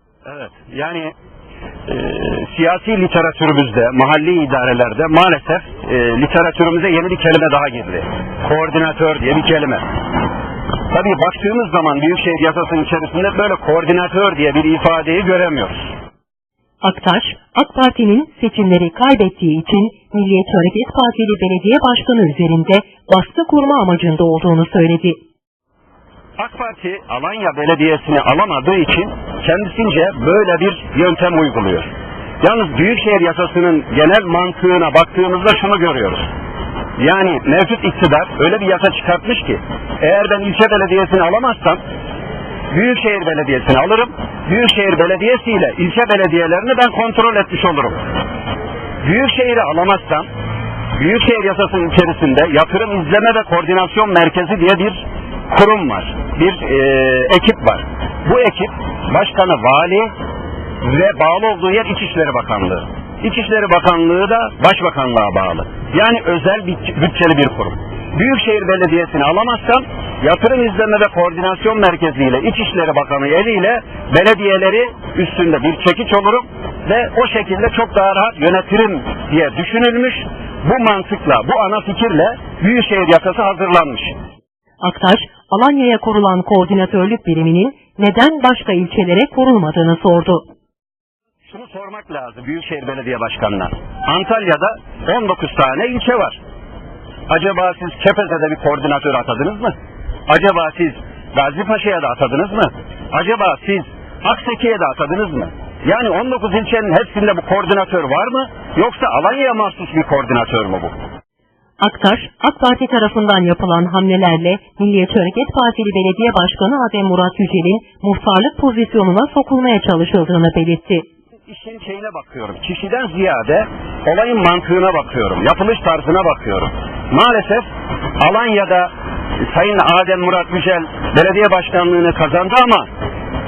Evet, yani e, siyasi literatürümüzde, mahalli idarelerde maalesef e, literatürümüze yeni bir kelime daha girdi. Koordinatör diye bir kelime. Tabii baktığımız zaman Büyükşehir Yasası'nın içerisinde böyle koordinatör diye bir ifadeyi göremiyoruz. Aktaş, AK Parti'nin seçimleri kaybettiği için Milliyetçi Hareket Partili belediye başkanı üzerinde baskı kurma amacında olduğunu söyledi. AK Parti Alanya Belediyesi'ni alamadığı için kendisince böyle bir yöntem uyguluyor. Yalnız Büyükşehir Yasası'nın genel mantığına baktığımızda şunu görüyoruz. Yani mevcut iktidar öyle bir yasa çıkartmış ki eğer ben ilçe belediyesini alamazsam Büyükşehir Belediyesi'ni alırım. Büyükşehir Belediyesi ile ilçe belediyelerini ben kontrol etmiş olurum. Büyükşehir'i alamazsam Büyükşehir Yasası'nın içerisinde yatırım izleme ve koordinasyon merkezi diye bir kurum var. Bir e, ekip var. Bu ekip başkanı vali ve bağlı olduğu yer İçişleri Bakanlığı. İçişleri Bakanlığı da Başbakanlığa bağlı. Yani özel bütçeli bir kurum. Büyükşehir Belediyesi'ni alamazsam yatırım izleme ve koordinasyon merkeziyle İçişleri Bakanı eliyle belediyeleri üstünde bir çekiç olurum ve o şekilde çok daha rahat yönetirim diye düşünülmüş. Bu mantıkla, bu ana fikirle Büyükşehir Yasası hazırlanmış. Aktaş, Alanya'ya kurulan koordinatörlük biriminin neden başka ilçelere kurulmadığını sordu. Şunu sormak lazım Büyükşehir Belediye Başkanı'na. Antalya'da 19 tane ilçe var. Acaba siz Kepez'e bir koordinatör atadınız mı? Acaba siz Gazi Paşa'ya da atadınız mı? Acaba siz Akseki'ye de atadınız mı? Yani 19 ilçenin hepsinde bu koordinatör var mı? Yoksa Alanya'ya mahsus bir koordinatör mü bu? Aktaş, AK Parti tarafından yapılan hamlelerle Milliyetçi Hareket Partili Belediye Başkanı Adem Murat Yücel'in muhtarlık pozisyonuna sokulmaya çalışıldığını belirtti. İşin şeyine bakıyorum. Kişiden ziyade olayın mantığına bakıyorum. Yapılış tarzına bakıyorum. Maalesef Alanya'da Sayın Adem Murat Yücel belediye başkanlığını kazandı ama